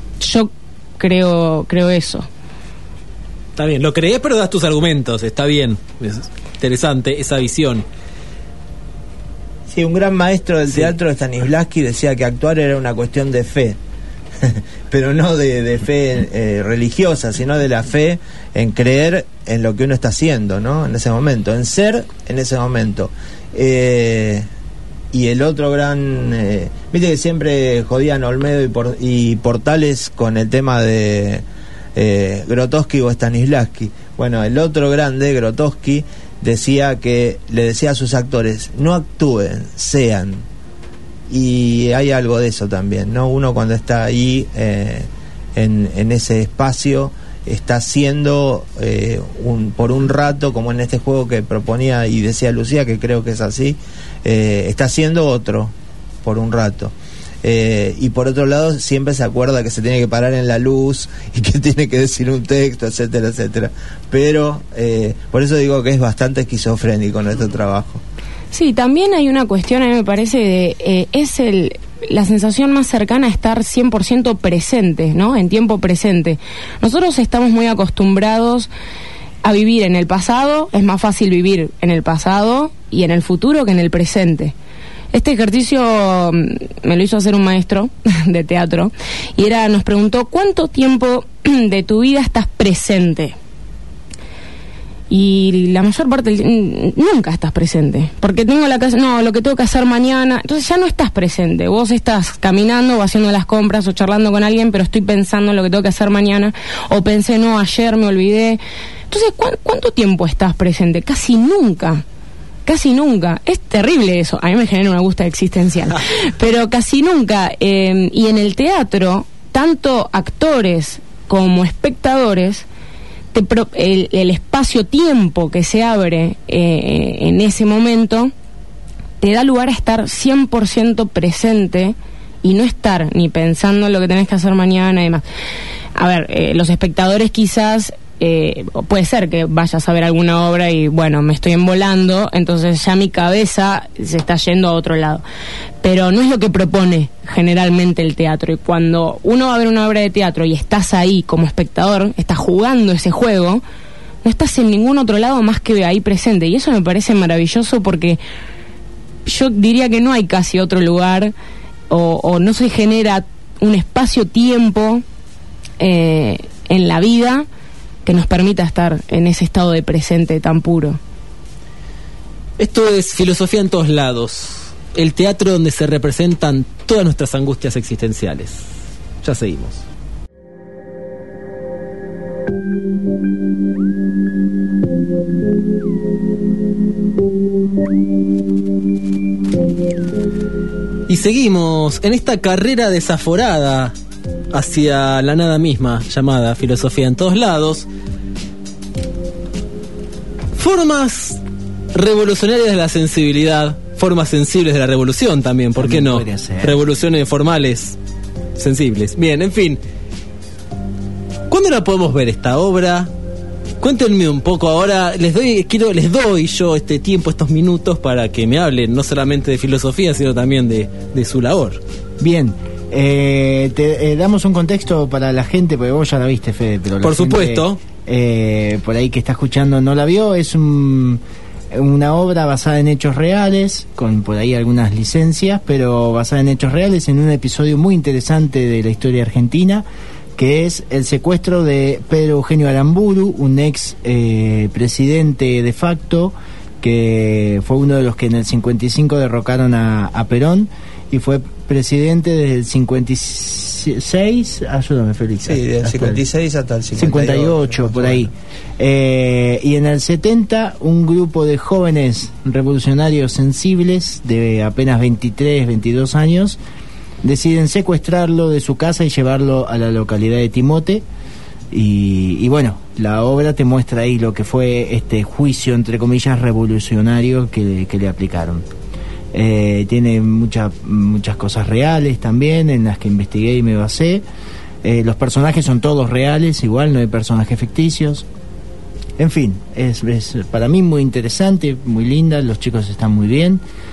yo creo, creo eso. Está bien, lo crees, pero das tus argumentos, está bien. Es interesante esa visión. Sí, un gran maestro del teatro, Stanislavski, decía que actuar era una cuestión de fe. pero no de, fe eh, religiosa, sino de la fe en creer en lo que uno está haciendo, ¿no? En ese momento, en ser en ese momento. Eh, y el otro gran. Eh, Viste que siempre jodían Olmedo y, Portales con el tema de eh, Grotowski o Stanislavski. Bueno, el otro grande, Grotowski, decía que le decía a sus actores: no actúen, sean. Y hay algo de eso también, ¿no? Uno cuando está ahí eh, en, en ese espacio está haciendo eh, un, por un rato, como en este juego que proponía y decía Lucía, que creo que es así, eh, está haciendo otro por un rato. Eh, y por otro lado, siempre se acuerda que se tiene que parar en la luz y que tiene que decir un texto, etcétera, etcétera. Pero por eso digo que es bastante esquizofrénico nuestro trabajo. Sí, también hay una cuestión, a mí me parece, de, es el, la sensación más cercana a estar 100% presente, ¿no? En tiempo presente. Nosotros estamos muy acostumbrados a vivir en el pasado, es más fácil vivir en el pasado y en el futuro que en el presente. Este ejercicio mm, me lo hizo hacer un maestro de teatro y era nos preguntó ¿cuánto tiempo de tu vida estás presente? Y la mayor parte nunca estás presente. Porque tengo la casa no lo que tengo que hacer mañana entonces ya no estás presente. Vos estás caminando o haciendo las compras o charlando con alguien pero estoy pensando en lo que tengo que hacer mañana. O pensé no ayer me olvidé. Entonces cuánto tiempo estás presente casi nunca. Casi nunca. Es terrible eso. A mí me genera una angustia existencial. Pero casi nunca eh, y en el teatro tanto actores como espectadores el, espacio-tiempo que se abre eh, en ese momento te da lugar a estar 100% presente y no estar ni pensando en lo que tenés que hacer mañana y demás. A ver, eh, los espectadores quizás eh, puede ser que vayas a ver alguna obra y bueno, me estoy envolando, entonces ya mi cabeza se está yendo a otro lado. Pero no es lo que propone generalmente el teatro. Y cuando uno va a ver una obra de teatro y estás ahí como espectador, estás jugando ese juego, no estás en ningún otro lado más que ahí presente. Y eso me parece maravilloso porque yo diría que no hay casi otro lugar o, no se genera un espacio-tiempo eh, en la vida que nos permita estar en ese estado de presente tan puro. Esto es filosofía en todos lados, el teatro donde se representan todas nuestras angustias existenciales. Ya seguimos. Y seguimos en esta carrera desaforada hacia la nada misma, llamada filosofía en todos lados. Formas revolucionarias de la sensibilidad, formas sensibles de la revolución también, ¿por qué no? Revoluciones formales, sensibles. Bien, en fin. ¿Cuándo la podemos ver esta obra? Cuéntenme un poco ahora, les doy, quiero, les doy yo este tiempo, estos minutos para que me hablen no solamente de filosofía, sino también de, de su labor. Bien, eh, te eh, damos un contexto para la gente, porque vos ya la viste, Fede, pero Por gente, supuesto. Eh, por ahí que está escuchando no la vio, es un- una obra basada en hechos reales, con por ahí algunas licencias, pero basada en hechos reales, en un episodio muy interesante de la historia argentina, que es el secuestro de Pedro Eugenio Aramburu, un ex eh, presidente de facto, que fue uno de los que en el 55 derrocaron a, a Perón y fue presidente desde el 56, ayúdame Félix. Sí, del hasta el- 56 hasta el 58. 58, por ahí. Eh, y en el 70, un grupo de jóvenes revolucionarios sensibles de apenas 23, 22 años deciden secuestrarlo de su casa y llevarlo a la localidad de Timote. Y, y bueno, la obra te muestra ahí lo que fue este juicio, entre comillas, revolucionario que, que le aplicaron. Eh, tiene mucha- muchas cosas reales también en las que investigué y me basé. Eh, los personajes son todos reales, igual no hay personajes ficticios. En fin, es, es para mí muy interesante, muy linda, los chicos están muy bien.